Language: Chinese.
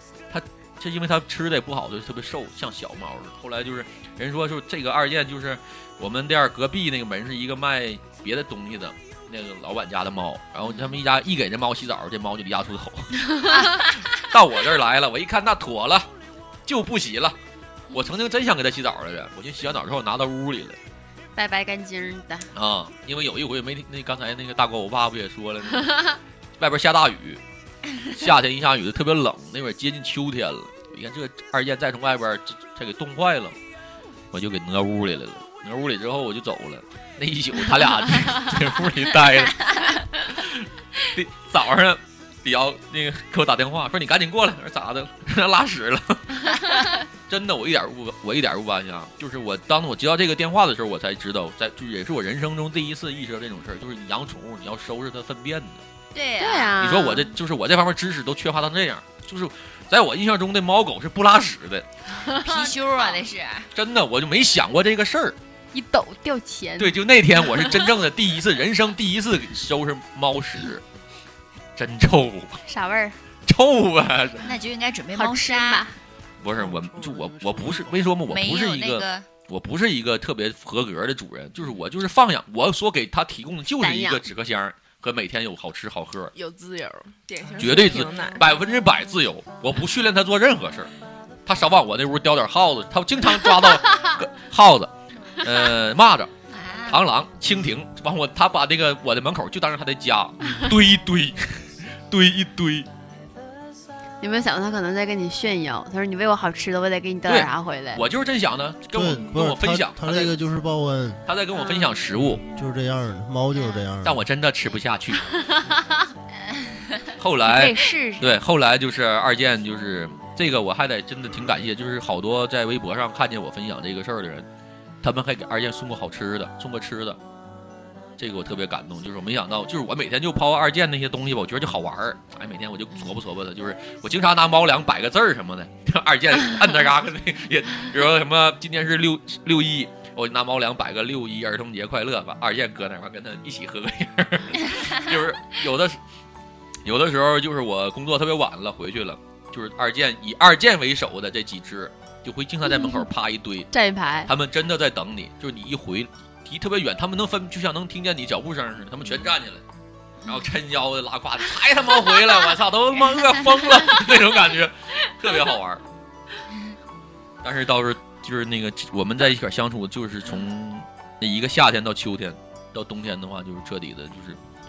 它就因为它吃的也不好，就特别瘦，像小猫似的。后来就是人说就是这个二健就是我们店儿隔壁那个门是一个卖别的东西的。那个老板家的猫，然后他们一家一给这猫洗澡，这猫就离家出走， 到我这儿来了。我一看那妥了，就不洗了。我曾经真想给它洗澡来着，我就洗完澡之后拿到屋里了。拜拜干净儿的，啊，因为有一回没那刚才那个大哥我爸不也说了吗？外边下大雨，夏天一下雨就特别冷，那会儿接近秋天了。你看这二燕再从外边这这给冻坏了，我就给挪屋里来了。挪屋里之后我就走了，那一宿他俩 在屋里待着。第早上，李瑶那个给我打电话说你赶紧过来，我说咋的？ 拉屎了。真的，我一点儿不，我一点儿不搬家。就是我当我接到这个电话的时候，我才知道，在就也是我人生中第一次意识到这种事儿，就是你养宠物，你要收拾它粪便的。对对 呀，啊，你说我这就是我这方面知识都缺乏到这样，就是在我印象中的猫狗是不拉屎的，貔貅啊，那 是。真的我就没想过这个事嗯儿。一抖掉钱，对，就那天我是真正的第一次，人生第一次收拾猫屎，真臭，啥味儿？臭啊！那就应该准备好猫吃砂吗，？不是我，就我我不是没说嘛，我没不是有一那个。我不是一个特别合格的主人，就是我就是放养，我所给他提供的就是一散个养纸壳箱和每天有好吃好喝，有自由，典型啊绝对自水瓶男百分之百自由。我不训练他做任何事儿，他少往我那屋叼点耗子，他经常抓到 个耗子、呃蚂蚱、 啊，螳螂、蜻蜓，往我他把那个我的门口就当成他的 家，堆一堆，堆一堆。有没有想到他可能在跟你炫耀？他说你喂我好吃的，我得给你带对点啥回来。我就是真想呢，跟我对，不跟是我分享，他他他这在个就是报恩，他在跟我分享食物，嗯就是这样的，猫就是这样的。但我真的吃不 下去。后你来可以试试。对，后来就是二建，就是这个我还得真的挺感谢，就是好多在微博上看见我分享这个事儿的人，他们还给二建送过好吃的，送过吃的，这个我特别感动。就是我没想到，就是我每天就抛二建那些东西吧，我觉得就好玩儿，哎，每天我就琢磨琢磨它，就是我经常拿猫粮摆个字儿什么的，二建摁那嘎个那也，比如说什么今天是六六一。我就拿猫粮摆个六一儿童节快乐，把二建搁那块儿跟他一起合个 影儿，就是有的有的时候就是我工作特别晚了回去了，就是二建以二建为首的这几只，就会经常在门口趴一堆，站一排，他们真的在等你，就是你一回离特别远，他们能分就像能听见你脚步声似的，他们全站起来，然后抻腰的拉胯，还他妈回来，我操，都他妈饿疯了 那种感觉，特别好玩儿。但是倒是就是那个我们在一块儿相处，就是从那一个夏天到秋天到冬天的话，就是彻底的，就是